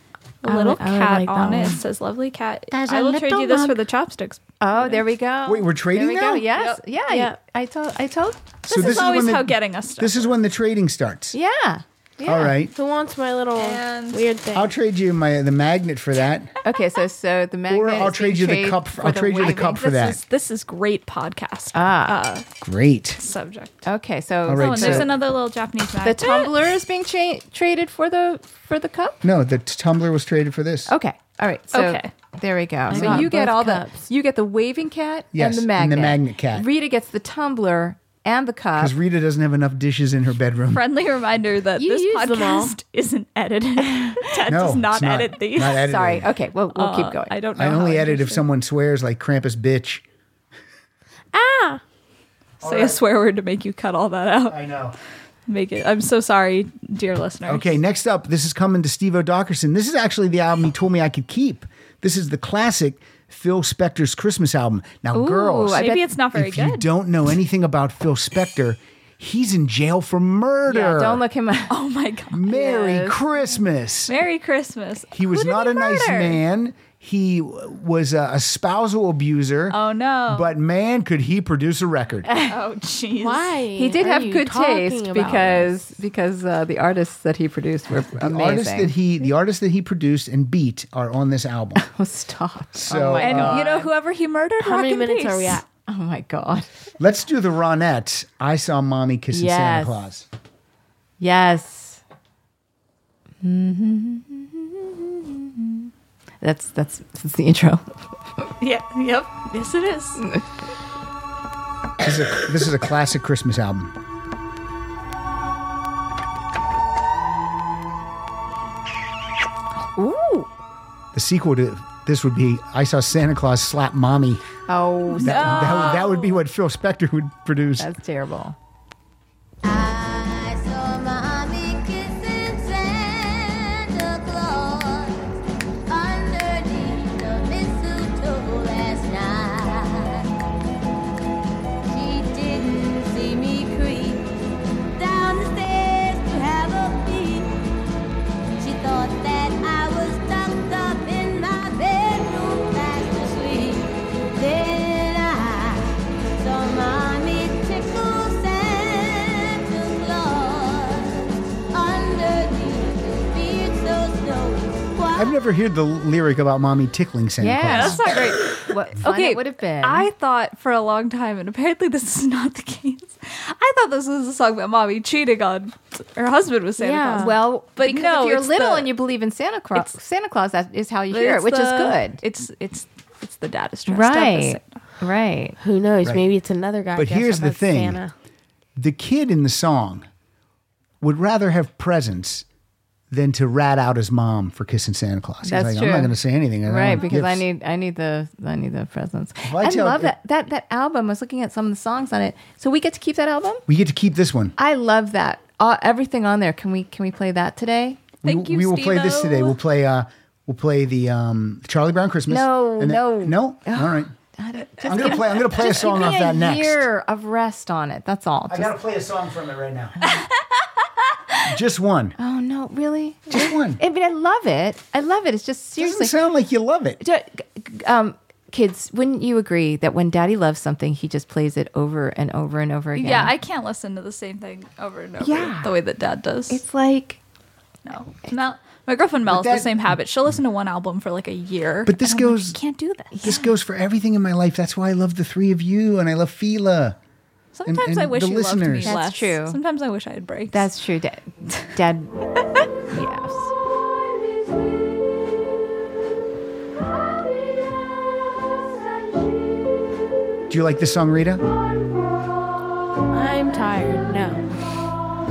a I little would- I would cat like that on it. It one. says "Lovely cat." There's I a will trade little you this for mug. the chopsticks. Oh, there we go. Wait, we're There trading we now. go. Yes, yeah. Yeah. I told. I told. So this is always when the- how getting us stuff. This is when the trading starts. Yeah. All right. Who wants my little And- weird thing? I'll trade you my the magnet for that. Okay, so so the magnet. Or I'll is trade being you the traded cup- for I'll trade you the wine. cup for that. This is, this is great podcast Ah. uh, Great. subject. Okay, so All right, oh, and there's so- another little Japanese the magnet. tumbler is being cha- traded for the for the cup. No, the t- tumbler was traded for this. Okay, all right. So Okay. there we go. so got you get both all cups. the you get the waving cat Yes, and the and magnet. the magnet cat. Rita gets the tumbler and the cup. Because Rita doesn't have enough dishes in her bedroom. Friendly reminder that You this use them all. podcast isn't edited. Ted No, does not, it's not. edit these. Not edited. Sorry. Okay, well we'll keep going. Uh, I don't know. I how only I edit do if shit. someone swears like Krampus bitch. ah, say a swear word to make you cut all that out. I know. Make it. I'm so sorry, dear listener. Okay, next up, this is coming to Steve O'Dockerson. This is actually the album he told me I could keep. This is the classic Phil Spector's Christmas album. Now, Ooh, girls, I Maybe bet- it's not very if you good. don't know anything about Phil Spector, he's in jail for murder. Yeah, don't look him up. Oh my god. Merry Yes. Christmas. Merry Christmas. He was Who did not he a nice murder? man. He w- was a, a spousal abuser. Oh no. But man, could he produce a record. oh jeez. why? He did are have you good talking taste about because because uh, the artists that he produced were The artists amazing. that he the artists that he produced and beat are on this album. oh, stop! So And uh, you know whoever he murdered. How rock many in minutes peace. are we at? Oh my god! let's do the Ronettes. I saw mommy kissing Santa Yes. Claus. Yes. Mm-hmm. That's that's that's the intro. Yeah. Yep. Yes, it is. This is a, this is a classic Christmas album. Ooh! The sequel to this would be I saw Santa Claus slap mommy. Oh, That, that, would- that would be what Phil Spector would produce. that's terrible. I saw mommy kissing Santa Claus underneath the mistletoe last night. She didn't see me creep down the stairs to have a peek. She thought that I was tucked up in my bedroom fast asleep. Then I saw mommy tickle Santa Claus underneath his beard so snowy. Why- I've never heard the lyric about mommy tickling Santa Yeah, Claus. That's not great. What fun Okay, it would have been. I thought for a long time, and apparently this is not the case. I thought this was a song about mommy cheating on her husband with Santa Yeah. Claus. well, But because no, if you're it's little the- and you believe in Santa Claus, it's- Santa Claus that is how you But hear it, it's which is the- good. It's it's it's the dad is dressed right, Up right. Who knows? Right. Maybe it's another guy. But dressed here's up the as thing. Santa. the kid in the song would rather have presents than to rat out his mom for kissing Santa Claus. He's That's like, I'm true. not going to say anything. I don't Right, want because I gifts." need I need the I need the presents. I I, tell- love that that that album. I was looking at some of the songs on it. So we get to keep that album. We get to keep this one. I love that. Uh, everything on there. Can we can we play that today? We- Thank we, you, will play this today. Steve-O. We'll play. Uh, we'll play the um, Charlie Brown Christmas. No, And then- no. no. All right. I'm gonna play. I'm gonna play a song Give off me that a next. year of rest on it. That's all. I Just- gotta play a song from it right now. Just one. oh no, really? Just one. I mean, I love it. I love it. It's just Doesn't seriously. sound like you love it. Do- g- g- um, kids, wouldn't you agree that when Daddy loves something, he just plays it over and over and over again? Yeah, I can't listen to the same thing over and over Yeah. the way that dad does. it's like no. Mel, my girlfriend Mel But has that- the same habit. She'll listen to one album for like a year. But this and I'm like, goes- "You can't do that. This goes for everything in my life. That's why I love the three of you, and I love Fila. Sometimes and I wish the you loved me listeners. less. That's true. Sometimes I wish I had breaks. That's true. Dad, dad yes. Do you like this song, Rita? I'm tired. No.